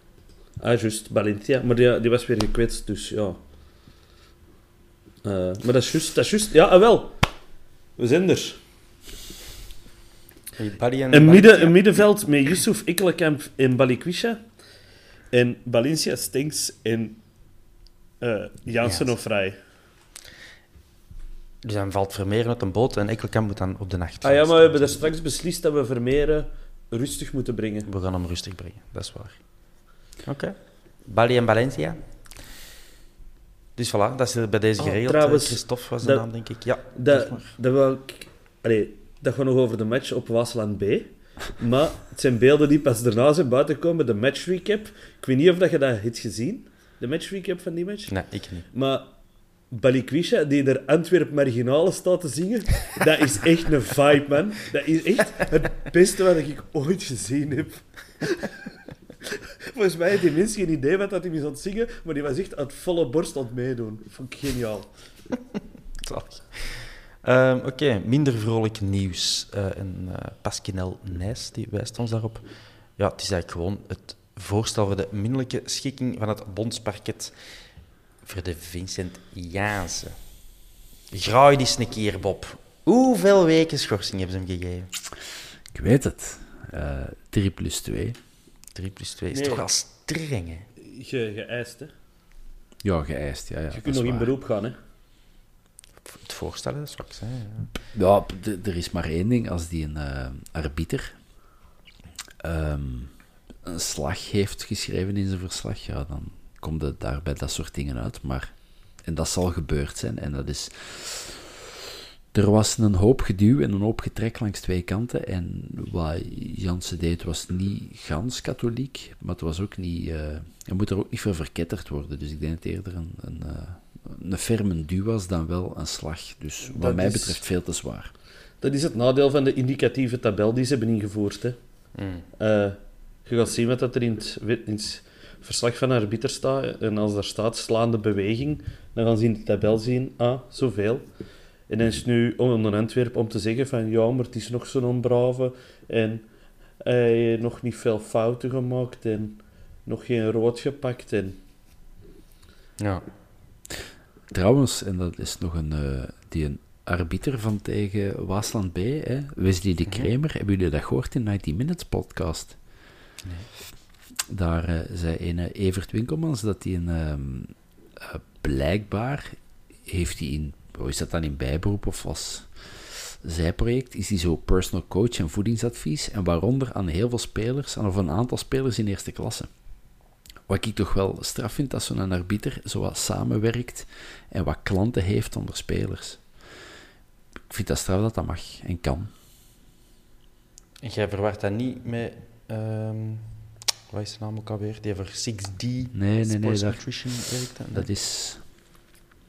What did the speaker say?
ah, juist, Valencia. Maar die, die was weer gekwetst, dus ja. Eh, maar dat is juist, dat is juist. Ja, ah, wel. We zijn er. Hey, en Een, midden, een middenveld met Yusuf, Ikkelenkamp en Balikwisha. En Valencia, Stengs en eh Jansen Ja. of Vrij. Dus dan valt Vermeer uit een boot en Ekkelkamp moet dan op de nacht. Ah ja, maar we hebben daar straks beslist dat we Vermeeren rustig moeten brengen. We gaan hem rustig brengen, dat is waar. Oké. Bali en Valencia. Dus voilà, dat is er bij deze Oh, geregeld. trouwens, Eh, Christophe was de naam, denk ik. Ja, Dat, zeg maar. dat, wil ik, allee, dat gaat nog over de match op Waasland B. Maar het zijn beelden die pas daarna zijn buitengekomen. De match recap. Ik weet niet of dat je dat hebt gezien. De match recap van die match. Nee, ik niet. Maar Balikwisha, die er Antwerp Marginale staat te zingen, dat is echt een vibe, man. Dat is echt het beste wat ik ooit gezien heb. Volgens mij had die mensen geen idee wat dat hij was aan zingen, maar die was echt uit volle borst aan het meedoen. Vond ik geniaal. Zalig. Ehm, Oké, minder vrolijk nieuws. Eh, eh, Pasquinel Nijs die wijst ons daarop. Ja, het is eigenlijk gewoon het voorstel voor de minderlijke schikking van het bondsparket voor de Vincent Jansen. Graai die een keer, Bob. Hoeveel weken schorsing hebben ze hem gegeven? Ik weet het. Eh 3 plus 2. 3 plus 2 is Nee. toch wel streng, hè? Ge, geëist, hè. Ja, geëist. Ja, ja, Je kunt nog in beroep gaan, hè. Het voorstellen, dat is wat ik zei. Ja. Ja, er is maar één ding. Als die een eh, arbiter ehm, een slag heeft geschreven in zijn verslag, ja, dan komt het daar bij dat soort dingen uit. Maar, en dat zal gebeurd zijn. En dat is... Er was een hoop geduw en een hoop getrek langs twee kanten. En wat Jansen deed was niet gans katholiek, maar het was ook niet... eh je moet er ook niet voor verketterd worden. Dus ik denk dat het eerder een, een, eh, een ferme duw was dan wel een slag. Dus wat Dat mij is- betreft veel te zwaar. Dat is het nadeel van de indicatieve tabel die ze hebben ingevoerd, hè. Mm. Eh, je gaat zien wat dat er in het, in het verslag van een arbiter sta en als daar staat slaande beweging, dan gaan ze in de tabel zien, ah, zoveel. En dan is het nu om een Antwerp om te zeggen van ja, maar het is nog zo'n brave en hij heeft nog niet veel fouten gemaakt en nog geen rood gepakt en Ja. Trouwens, en dat is nog een, eh, die een arbiter van tegen Waasland B, hè? Wesley de Kramer. Hebben jullie dat gehoord in 90 Minutes podcast? Daar eh, zei een Evert Winkelmans dat hij een ehm, eh, blijkbaar heeft hij in, hoe is dat dan in bijberoep of was zijproject, is hij zo personal coach en voedingsadvies en waaronder aan heel veel spelers, of een aantal spelers in eerste klasse. Wat ik toch wel straf vind als zo'n arbiter zo wat samenwerkt en wat klanten heeft onder spelers. Ik vind dat straf dat dat mag en kan. En jij verwacht dat niet met... ehm wat is de naam ook alweer? Die voor 6D Nee, nee, nee, daar- Nutrition hè? Dat is...